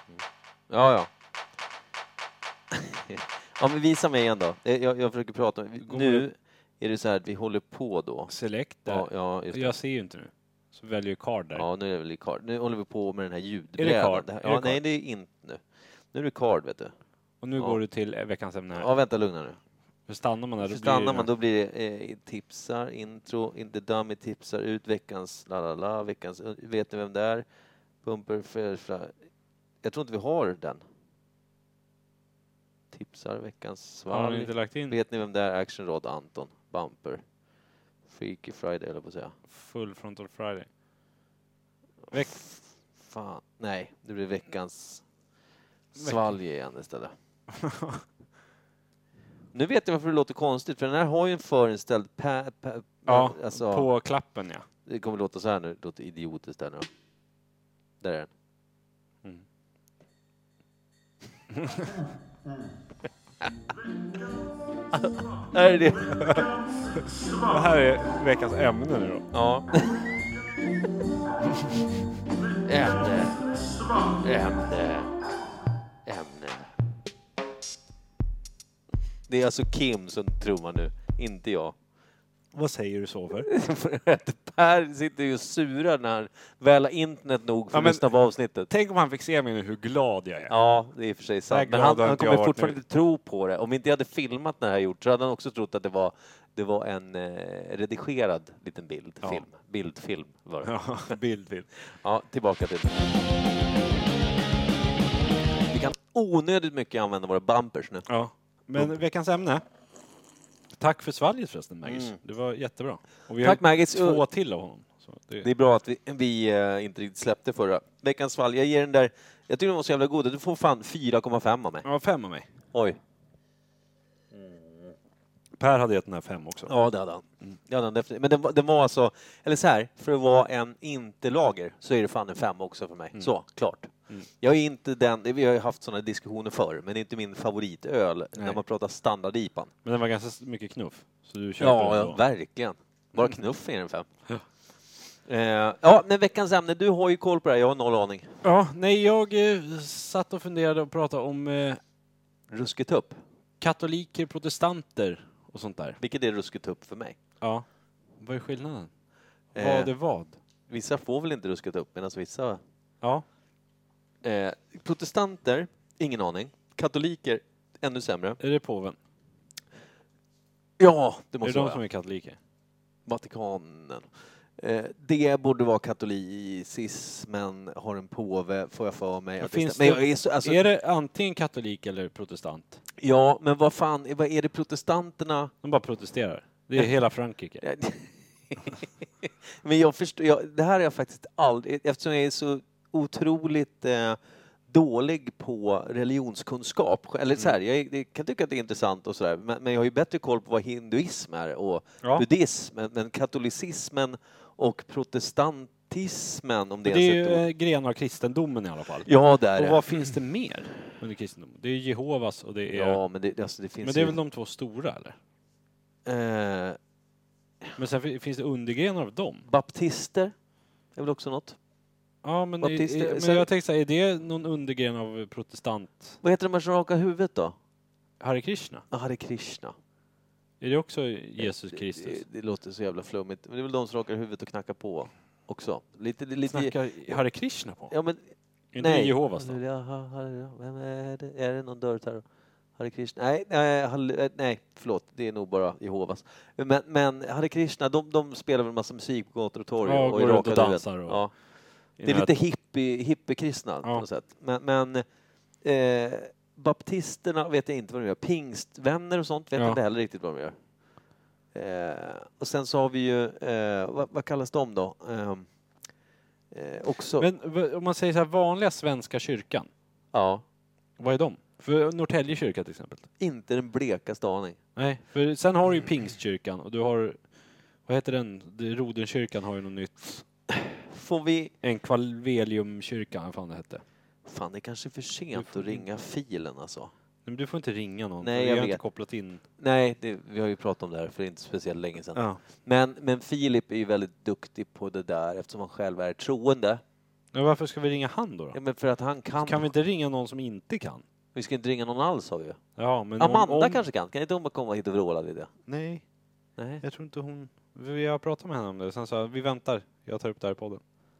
Ja, ja. ja, men visa mig igen då. Eh, Jag, jag försöker prata. Nu är det så här att vi håller på då. Select där. Ja, ja, just det. Jag ser ju inte nu. Så väljer card där. Ja, nu är det väl i card. Nu håller vi på med den här ljudbrädan. card? Det här- Är Ja, det card? nej, det är inte nu. Nu är det card, vet du. Och nu Ja. går du till eh, veckans ämne här. Ja, vänta, lugna nu. För stannar man där, Så då stannar blir man, då blir det eh, tipsar, intro, inte dummy tipsar, ut veckans la la la, veckans, eh, vet ni vem det är? Pumper, för, för, jag tror inte vi har den. Tipsar, veckans Har ni svalg. inte lagt in Vet ni vem det är? Actionrad Anton, Bumper, Freaky Friday, eller på att säga. Full Frontal Friday? Veck Fan, nej, det blir veckans svalg igen istället. nu vet jag varför det låter konstigt, för den här har ju en förinställd pa, pa, ja, alltså, på klappen ja. Det kommer låta så här nu, det låter idiotiskt där nu. Där är den. Där är det. Det här är veckans ämne nu då. Ja. Ämne. Ämne. Ämne. Det är alltså Kim som trummar nu, inte jag. Vad säger du så för? För att Per sitter ju och surar när han väl har internet nog för Ja, men- att lyssna på avsnittet. Tänk om han fick se mig nu hur glad jag är. Ja, det är i och för sig Vad sant. Men glad han, har han inte kommer jag varit fortfarande nu. inte tro på det. Om inte jag hade filmat när det här gjort så hade han också trott att det var, det var en eh, redigerad liten bild. Ja. Film. Bildfilm var det. Ja. Ja, bild, bild. tillbaka till Vi kan onödigt mycket använda våra bumpers nu. Ja. Men veckans ämne. Tack för svalget förresten Maggis. Mm. Det var jättebra. Och vi Tack, har ju Maggis. två till av honom. Så det, Det är bra att vi, vi eh, inte riktigt släppte förra. Veckans fall, jag ger den där, jag tycker den var så jävla god. Du får fan 4,5 av mig. Ja, fem av mig. Oj. Per hade gett den här fem också. Ja, det hade han. Det hade han definitivt. Men den var, den var alltså, eller så här, för att vara en inte-lager så är det fan en femma också för Mm. mig. Så, klart. Jag är inte den, vi har ju haft sådana diskussioner förr, men det är inte min favoritöl när Nej. man pratar standardipan. Men den var ganska s- mycket knuff. Så du köper Ja, den ja, då. Mm. verkligen. Bara knuff är en fem. Eh, ja, men veckans ämne, du har ju koll på det här, jag har noll aning. Ja, nej, jag eh, satt och funderade och pratade om eh, Rusketupp, katoliker, protestanter och sånt där. vilket är rusketupp för mig? Ja. Vad är skillnaden? Eh. Vad är vad? Vissa får väl inte rusketupp, medan vissa Ja. Eh, protestanter, ingen aning. Katoliker, ännu sämre. Är det påven? Ja, det Är det måste de vara. som är katoliker? Vatikanen. Eh, det borde vara katolicismen, har en påve, får jag för mig. att det finns stämmer. det- men jag är så, alltså, är det antingen katolik eller protestant? Ja, men vad fan, är- vad är det protestanterna... De bara protesterar. Det är hela Frankrike. men jag förstår, jag, det här har jag faktiskt aldrig... Eftersom jag är så otroligt eh, dålig på religionskunskap. Eller så Mm. här, jag, är- jag kan tycka att det är intressant och sådär, men, men jag har ju bättre koll på vad hinduism är och Ja. buddhism, men, men katolicismen och protestantismen, om det, Det är ens ju ett ord. eh, grenar av kristendomen i alla fall. Ja, det är och det. vad finns det mer under kristendomen? Det är ju Jehovas och det är... Ja, men det, alltså, det finns men det är ju- väl de två stora eller? Eh, Men sen fi- finns det undergrenar av dem? baptister är väl också något. Ja, men, i, Baptister- i, men sen- jag tänkte säga, är det någon undergren av protestant Vad heter de här som rakar huvudet då? Hare Krishna? Ah, Hare Krishna. Är det också Jesus Kristus? Det, det låter så jävla flummigt. Men det är väl de som rakar huvudet och knackar på också. Lite, lite... Snackar Hare Krishna på? Ja, men Är inte det Jehovas då? Halleluja, ha- halleluja. Vem är det? Är det någon dörrterror? Hare Krishna? Nej, nej, halle- eh, nej, förlåt. Det är nog bara Jehovas. Men, men Hare Krishna, de, de spelar väl en massa musik på gator och torg Ja, och går runt och rakar huvudet. dansar och- Ja. Det är lite hippie, hippiekristna på Ja. något sätt. Men, men eh, baptisterna vet jag inte vad de gör. Pingstvänner och sånt vet Ja. jag inte heller riktigt vad de gör. Eh, och sen så har vi ju, eh, vad, vad kallas de då? Ehm, eh, också, Men v- om man säger så här, vanliga Svenska kyrkan, ja, vad är de? För Norrtälje kyrka till exempel? inte den blekaste aning. Nej, för sen har du ju Pingstkyrkan och du har, vad heter den, Det- Rodenkyrkan har ju något nytt. Får vi, En Kvalveliumkyrkan, vad fan det hette. fan det är kanske för sent får att ringa filen alltså. Men du får inte ringa någon, Nej, för vi jag har inte vet. kopplat in. Nej, det, vi har ju pratat om det här för inte speciellt länge sedan. Ja. Men, men Filip är ju väldigt duktig på det där eftersom han själv är troende. Men varför ska vi ringa han då? då? Ja, men för att han kan. Kan vi inte ringa någon som inte kan? Vi ska inte ringa någon alls sa vi ju. Ja, men Amanda om, om... kanske kan? Kan inte hon bara komma hit och vråla lite? Nej, Nej. jag tror inte hon... Vi har pratat med henne om det, sen sa jag, vi väntar, jag tar upp det här i podden.